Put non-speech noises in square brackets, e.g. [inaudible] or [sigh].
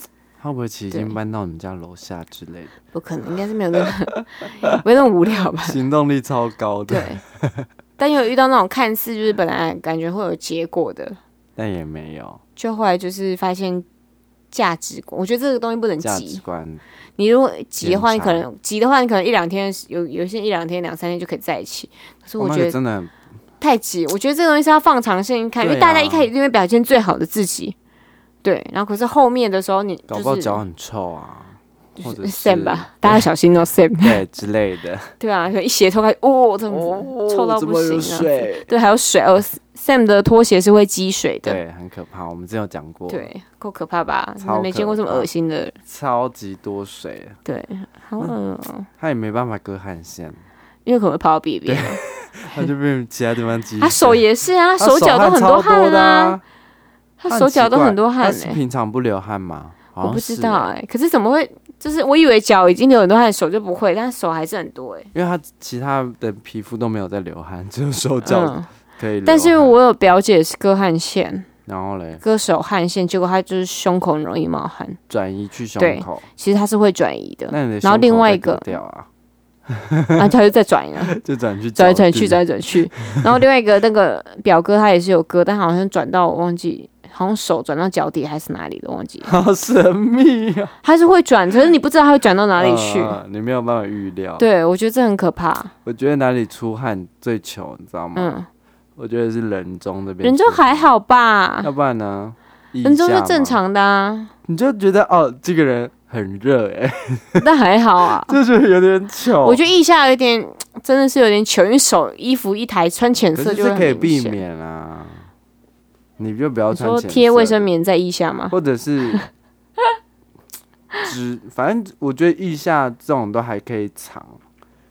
他会不会其实已对经搬到你们家楼下之类的？不可能，应该是没有那 [laughs] 么没有那么无聊吧？行动力超高对的，，但有遇到那种看似就是本来感觉会有结果的，但也没有。就后来就是发现价值观，我觉得这个东西不能价急值。观，你如果急的话，你偏可差能急的话，你可能一两天有有些一两天两三天就可以在一起。可是哦我那觉个得真的很太急，我觉得这个东西是要放长线看，因为对啊大家一开始一定会表现最好的自己，对。然后可是后面的时候你就搞是不好脚很臭啊，或者 Sam 是吧，大家小心哦，Sam。 [laughs] [laughs] 对之类的。对啊，可能一斜头开始哦，这样子、臭到怎不么行这有样子。 [laughs] 水对，还有水哦，Sam 的拖鞋是会积水的。对，很可怕。我们之前有讲过，，对，够可怕吧？超没见过这么可怕恶心的，超级多水，对，好恶嗯哦、他也没办法割 [laughs] 汗腺，因为可能会跑到别边。他就被其他地方挤 [laughs] 水。他手也是啊，他手脚都汗很超多汗的啊，啊，他手脚都很多汗呢。哎、他是平常不流汗吗？好我像不是欸知道，哎、可是怎么会？就是我以为脚已经流很多汗，手就不会，但手还是很多哎、因为他其他的皮肤都没有在流汗， [laughs] 只有手脚嗯，可以流汗。但是我有表姐是割汗腺，然后嘞，割手汗腺，结果她就是胸口很容易冒汗，转移去胸对口，其实她是会转移的，那你的然后胸另口外再一个割掉啊， [laughs] 然后她就再转移了。就转去转来脚转去，底。转来转去。然后另外一个那个表哥他也是有割，但好像转到我忘记，好像手转到脚底还是哪里的忘记 [laughs] 好神秘啊！他是会转，可是你不知道他会转到 [laughs] 哪里去。嗯 [laughs] 嗯你没有办法预料。，对，我觉得这很可怕。我觉得哪里出汗最糗，你知道吗？嗯，我觉得是人中这边。人中还，好吧，要不然呢？人中腋是下嘛正，常的 [laughs] 啊，你就觉得哦，这个人很热哎、 [laughs] 欸，。但还好啊就是有点糗。我觉得腋下有点，真的是有点糗，因为手衣服一抬，穿浅可色是就会这很可以明避显。免啊，你就不要你穿说浅贴色卫的生，棉在腋下吗？或者是 [laughs] 只反正我觉得腋下这种都还可以藏，